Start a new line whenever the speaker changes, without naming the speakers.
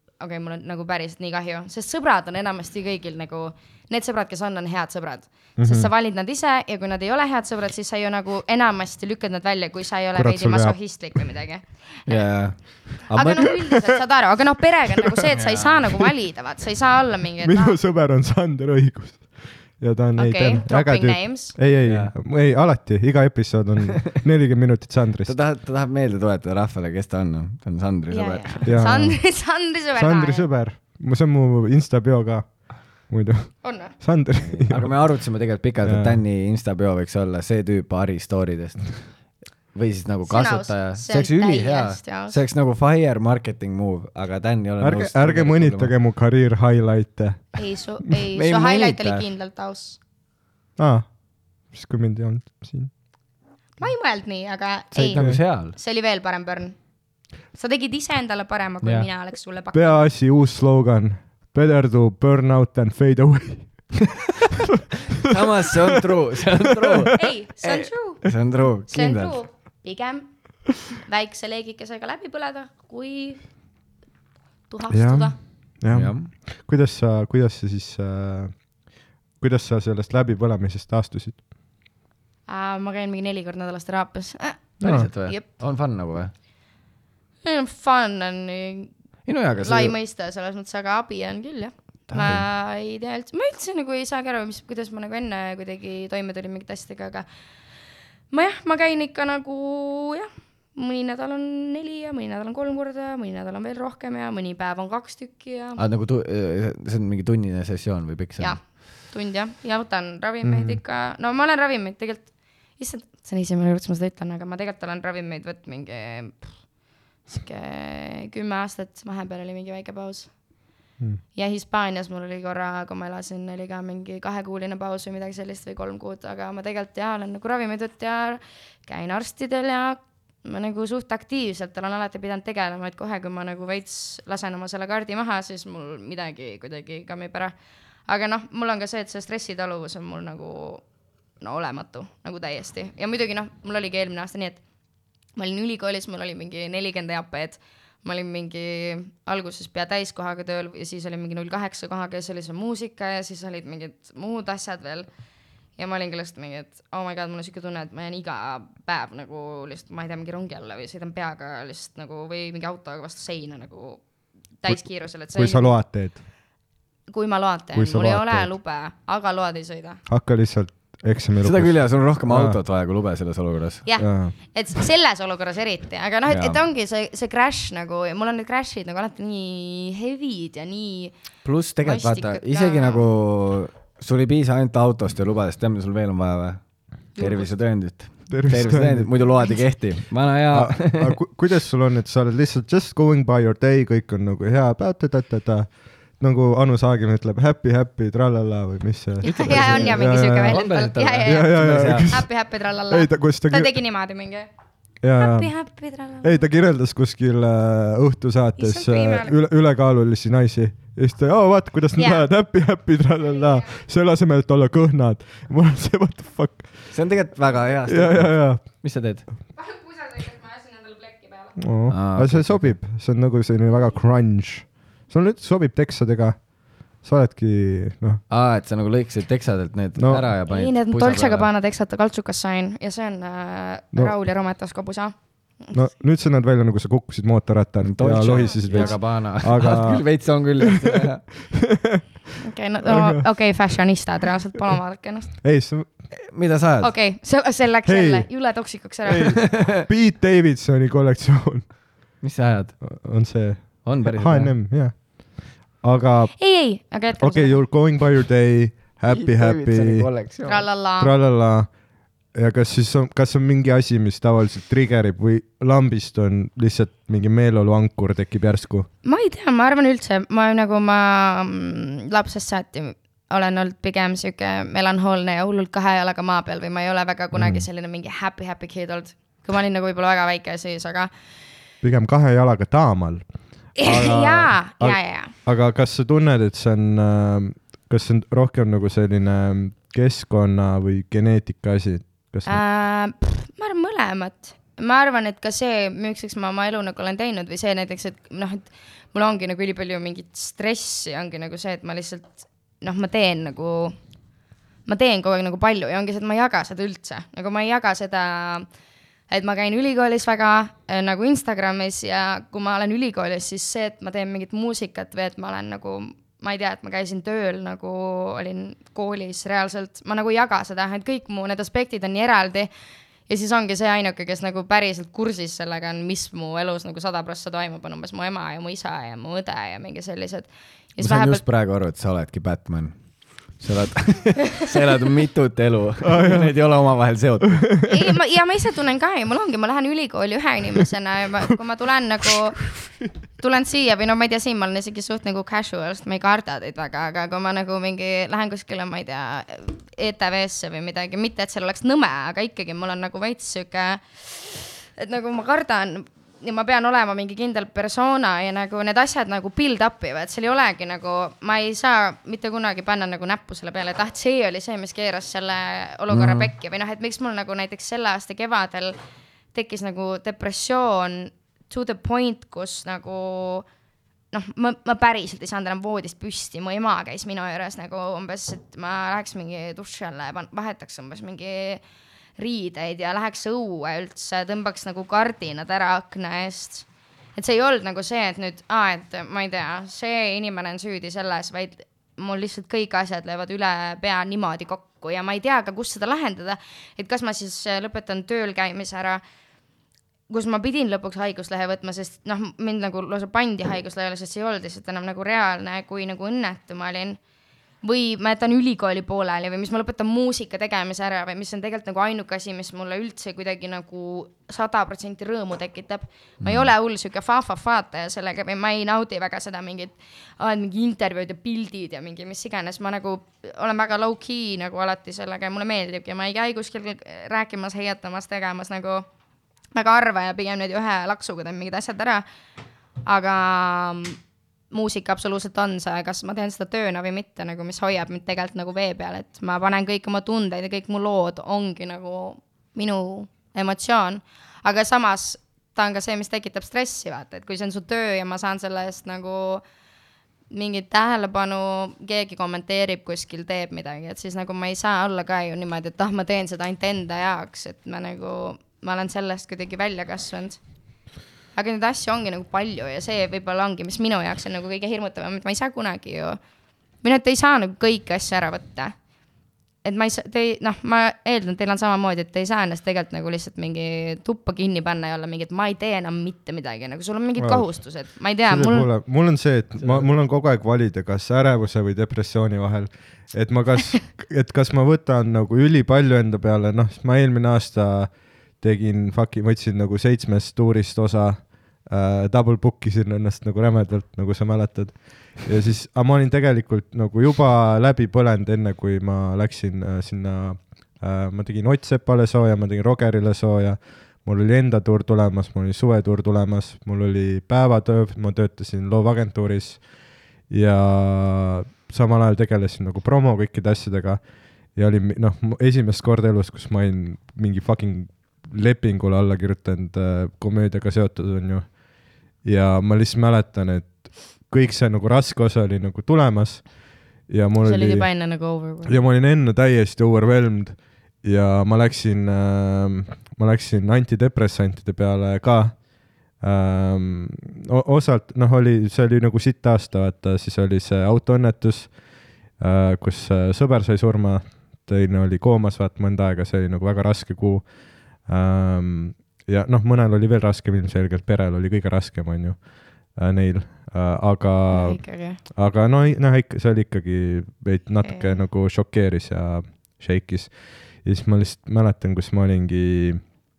okei okay, , mul on nagu päriselt nii kahju , sest sõbrad on enamasti kõigil nagu , need sõbrad , kes on , on head sõbrad mm . -hmm.
Mhm.
sest sa valid nad ise ja kui nad ei ole head sõbrad , siis sa ju nagu enamasti lükkad nad välja , kui sa ei ole
Kurat,
veidi
sul veab.
masohhistlik või midagi
jaa , jaa .
aga noh , üldiselt saad aru , aga noh , perega on nagu see , et sa ei saa nagu valida , vaat sa ei saa olla mingi , et noh,
minu sõber on Sander Õigus ja ta on
Okei,
ei tea , äge
dropping
tüüp
names. .
ei , ei
Jaa. ,
ei alati , iga episood on nelikümmend minutit
ta
Sandrist .
tahab , ta tahab meelde tuletada rahvale , kes ta on , noh . ta on Sandri sõber .
Jaa.
jaa , Sandri , Sandri sõber .
Sandri . sõber , see on mu insta bio ka , muidu .
on või ?
Sander ,
aga me arutasime tegelikult pikalt ,
Jaa.
et Tänni instapeo võiks olla see tüüp Ari story dest . või siis nagu
Sina
kasutaja ,
aus- see
see oleks
on
ülihea ,
täiesti aus.
see oleks nagu fire marketing move , aga Dan ei ole
ärge , ärge mõnitage . mu career highlight'e
ei , su ,
Me
ei ,
ei
su highlight oli
mõnita.
kindlalt aus .
ah, . siis kui mind ei olnud siin .
ma ei mõelnud nii , aga
sa
ei
olid , nagu seal .
see oli veel parem pörn . sa tegid iseendale parema , kui
Jah.
mina oleks sulle pakkunud .
peaasi uus slogan , better to burn out than fade away .
samas see on true , see on true ,
ei , see on true ,
see on true ,
see on
kindlalt
true . pigem väikse leegikesega läbi põleda , kui tuhastuda
jah ., jah
Jah. .
kuidas sa , kuidas sa siis äh, , kuidas sa sellest läbipõlemisest taastusid ?
ma käin mingi neli korda nädalas teraapias . Eh,
päriselt või
Jep. ?
on fun nagu või ?
eh, Fun on nii
ei no jaa , aga
lai
see ,
mõiste selles mõttes , aga abi on küll jah . ma ei tea üldse , ma üldse nagu ei saagi aru , mis , kuidas ma nagu enne kuidagi toime tulin mingite asjadega , aga ma jah , ma käin ikka nagu jah , mõni nädal on neli ja mõni nädal on kolm korda , mõni nädal on veel rohkem ja mõni päev on kaks tükki ja
aa nagu tu- , see on mingi tunnine sessioon või pikk see
jah
on ?, Mhm.
tund jah , ja võtan ravimeid mm. ikka , no ma olen ravimeid tegelikult , issand , see on esimene kord , kui ma seda ütlen , aga ma tegelikult olen ravimeid võtnud mingi pff, sihuke kümme aastat , vahepeal oli mingi väike paus mm. . ja Hispaanias mul oli korra , kui ma elasin , oli ka mingi kahekuuline paus või midagi sellist või kolm kuud , aga ma tegelikult jaa , olen nagu ravimeid võtnud ja käin arstidel ja ma nagu suht aktiivselt olen alati pidanud tegelema , et kohe , kui ma nagu veits lasen oma selle kaardi maha , siis mul midagi kuidagi kammib ära . aga noh , mul on ka see , et see stressitaluvus on mul nagu no olematu nagu täiesti ja muidugi noh , mul oligi eelmine aasta nii , et ma olin ülikoolis , mul oli mingi nelikümmend EAP-d , ma olin mingi alguses pea täiskohaga tööl ja siis oli mingi null kaheksa kohaga ja siis oli see muusika ja siis olid mingid muud asjad veel ja ma olin kindlasti mingi , et oh my god , mul on siuke tunne , et ma jään iga päev nagu lihtsalt , ma ei tea , mingi rongi alla või sõidan peaga lihtsalt nagu või mingi autoga vastu seina nagu täiskiirusel , et see
kui sa
oli ,
load teed ,
kui ma load teen ,
kui sa
mul ei
load
ole
teed.
lube , aga load ei sõida .
hakka lihtsalt eksami
seda küll
lõpus .
jaa , sul on rohkem
Aa.
autot vaja kui lube selles olukorras .
jah
Jaa.
et selles olukorras eriti , aga noh , et ,
Jaa.
et ongi see , see crash nagu , mul on need crash'id nagu alati nii heavy'd ja nii ,
pluss tegelikult vaata
Mastikat , ka.
isegi nagu sul ei piisa ainult autost ja lubadest , tead , mida sul veel on vaja või ? tervisetõendit .
Tervisetõendit. Ah,
tervisetõendit , muidu load ei kehti . vana hea .
aga ku- kuidas sul on , et sa oled lihtsalt just going by your day , kõik on nagu hea , ta-ta-ta-ta-ta , nagu Anu Saagim ütleb happy , happy , tralala või mis see .
ja on ja mingi siuke
On päriselt
väljend ,
tal
ja ,
või?
ja , ja ,
ja , ja ,
happy happy trallalla
Ei, ta- , kus ta
ta
kü-
tegi niimoodi mingi
ja ,
happy
ja ,
happy trallalla .
ei ta kirjeldas kuskil äh, õhtusaates
Issand, kui
äh,
imelik.
üle , ülekaalulisi naisi ja siis ta , oo vaata , kuidas nad
Jaa.
lähevad happy , happy , tralala , selle asemel , et olla kõhnad . mul on see what the fuck ,
see on tegelikult väga
ja , ja ,
hea .
ja ,
mis sa teed ? Aa,
aga see sobib , see on nagu selline väga crunch , see on , sobib teksadega , sa oledki noh ,
aa , et sa nagu lõikasid teksadelt need
No.
ära ja panid .
ei , need on Dolce Gabbana teksata kaltsukas sain ja see on äh,
No.
no. Raul ja Rometas kobusa .
no nüüd sa näed välja nagu sa kukkusid mootorrattalt ja lohisesid
veits .
veits .
Gabbana . aga
Aga-
küll veits on küll .
okei , no, no okei okay, , fashionistad reaalselt , palun vaadake ennast .
ei , see on
mida sa ajad ?
okei okay, , see , see läks
Hei.
hey. jälle jõle toksikuks ära .
Pete Davidsoni kollektsioon
mis sa ajad ?
on see ,
on päriselt
H&M , jah . aga
ei , ei , aga jätkame
okei okay, ,. you are going by your day , happy ,
nagu
happy ,
kollektsioon .
trallalla ,
tralala . ja kas siis on , kas on mingi asi , mis tavaliselt trigger ib või lambist on lihtsalt mingi meeleoluankur tekib järsku ?
ma ei tea , ma arvan üldse , ma nagu ma mm, lapsest saati olen olnud pigem sihuke melanhoolne ja hullult kahe jalaga maa peal või ma ei ole väga kunagi selline mingi happy happy kid olnud . kui ma olin nagu võib-olla väga väike siis , aga
pigem kahe jalaga taamal .
jaa , jaa , jaa , jaa .
aga kas sa tunned , et see on , kas see on rohkem nagu selline keskkonna või geneetika asi ? kas äh,
Äh, pff, ma arvan mõlemat , ma arvan , et ka see , milliseks ma oma elu nagu olen teinud või see näiteks , et noh , et mul ongi nagu ülipalju mingit stressi , ongi nagu see , et ma lihtsalt noh , ma teen nagu , ma teen kogu aeg nagu palju ja ongi see , et ma ei jaga seda üldse , nagu ma ei jaga seda , et ma käin ülikoolis väga äh, nagu Instagramis ja kui ma olen ülikoolis , siis see , et ma teen mingit muusikat või et ma olen nagu ma ei tea , et ma käisin tööl nagu , olin koolis reaalselt , ma nagu ei jaga seda , et kõik mu need aspektid on nii eraldi . ja siis ongi see ainuke , kes nagu päriselt kursis sellega on , mis mu elus nagu sada prossa toimub , on umbes mu ema ja mu isa ja mu õde ja mingi sellised . ja
ma
siis
sain just
vahepeal ,
praegu aru , et sa oledki Batman . sa elad , sa elad mitut elu oh, , need ei ole omavahel seotud .
ei , ma ja ma ise tunnen ka ja mul ongi , ma lähen ülikooli ühe inimesena ja ma, kui ma tulen nagu , tulen siia või no ma ei tea , siin ma olen isegi suht nagu casual , sest ma ei karda teid väga , aga kui ma nagu mingi lähen kuskile , ma ei tea , ETV-sse või midagi , mitte et seal oleks nõme , aga ikkagi mul on nagu veits sihuke , et nagu ma kardan ja ma pean olema mingi kindel persona ja nagu need asjad nagu build up ivad , seal ei olegi nagu , ma ei saa mitte kunagi panna nagu näppu selle peale , et ah , see oli see , mis keeras selle olukorra mm. pekki või noh , et miks mul nagu näiteks selle aasta kevadel tekkis nagu depressioon to the point , kus nagu noh , ma , ma päriselt ei saanud enam voodist püsti , mu ema käis minu juures nagu umbes , et ma läheks mingi duši alla ja pan- vahetaks umbes mingi riideid ja läheks õue üldse , tõmbaks nagu kardinad ära akna eest . et see ei olnud nagu see , et nüüd , et ma ei tea , see inimene on süüdi selles , vaid mul lihtsalt kõik asjad löövad üle pea niimoodi kokku ja ma ei tea ka , kus seda lahendada . et kas ma siis äh, lõpetan tööl käimise ära kus ma pidin lõpuks haiguslehe võtma , sest noh , mind nagu lausa pandi haiguslehele , sest see ei olnud lihtsalt enam nagu reaalne , kui nagu õnnetu ma olin . või ma jätan ülikooli pooleli või mis ma lõpetan muusika tegemise ära või mis on tegelikult nagu ainuke asi , mis mulle üldse kuidagi nagu sada protsenti rõõmu tekitab . ma ei ole hull sihuke fa-fa-faataja sellega või ma ei naudi väga seda mingit , mingi intervjuud ja pildid ja mingi mis iganes , ma nagu olen väga low-key nagu alati sellega ja mulle meeldib ja ma ei käi kuskil rääkimas , heietamas , tegemas nagu väga harva ja pigem nüüd ühe laksuga teen mingid asjad ära . aga mm, muusika absoluutselt on see , kas ma teen seda tööna või mitte nagu , mis hoiab mind tegelikult nagu vee peal , et ma panen kõik oma tundeid ja kõik mu lood ongi nagu minu emotsioon . aga samas ta on ka see , mis tekitab stressi , vaata , et kui see on su töö ja ma saan selle eest nagu mingit tähelepanu , keegi kommenteerib kuskil , teeb midagi , et siis nagu ma ei saa olla ka ju niimoodi , et ah , ma teen seda ainult enda jaoks , et ma nagu , ma olen sellest kuidagi välja kasvanud . aga neid asju ongi nagu palju ja see võib-olla ongi , mis minu jaoks on nagu kõige hirmutavam , et ma ei saa kunagi ju , või noh , et ei saa nagu kõiki asju ära võtta . et ma ei saa , te ei , noh , ma eeldan , teil on samamoodi , et te ei saa ennast tegelikult nagu lihtsalt mingi tuppa kinni panna ja olla mingi , et ma ei tee enam mitte midagi , nagu sul on mingid
Vabandust.
kohustused , ma ei tea ,
selle
mul
poole , mul on see , et ma , mul on kogu aeg valida , kas ärevuse või depressiooni vahel . et ma kas , et kas ma võtan nagu ülipalju enda peale , noh , ma eelmine aasta tegin fucking , võtsin nagu seitsmest tuurist osa äh, . Double book isin ennast nagu rämedalt , nagu sa mäletad . ja siis , aga ma olin tegelikult nagu juba läbi põlenud , enne kui ma läksin äh, sinna äh, . ma tegin Ott Sepale sooja , ma tegin Rogerile sooja mul oli enda tuur tulemas , mul oli suvetuur tulemas , mul oli päevatöö , ma töötasin loovagentuuris ja samal ajal tegelesin nagu promo kõikide asjadega ja oli mi- noh , esimest korda elus , kus ma olin mingi fucking lepingule alla kirjutanud äh, komöödiaga seotud , onju . ja ma lihtsalt mäletan , et kõik see nagu raske osa oli nagu tulemas ja mul
sa
oli
olid juba enne nagu over .
ja ma olin enne täiesti overwhelmed ja ma läksin ähm, , ma läksin antidepressantide peale ka ähm, . osalt noh , oli , see oli nagu sitt aasta , vaata , siis oli see autoõnnetus äh, , kus äh, sõber sai surma , teine oli koomas , vaata , mõnda aega , see oli nagu väga raske kuu ähm, . ja noh , mõnel oli veel raskem ilmselgelt , perel oli kõige raskem , onju äh, , neil äh, , aga
ikkagi .
aga no , noh , ikka see oli ikkagi veid natuke
Jaa.
yeah. nagu šokeeris ja shake'is . ja siis ma lihtsalt mäletan , kus ma olingi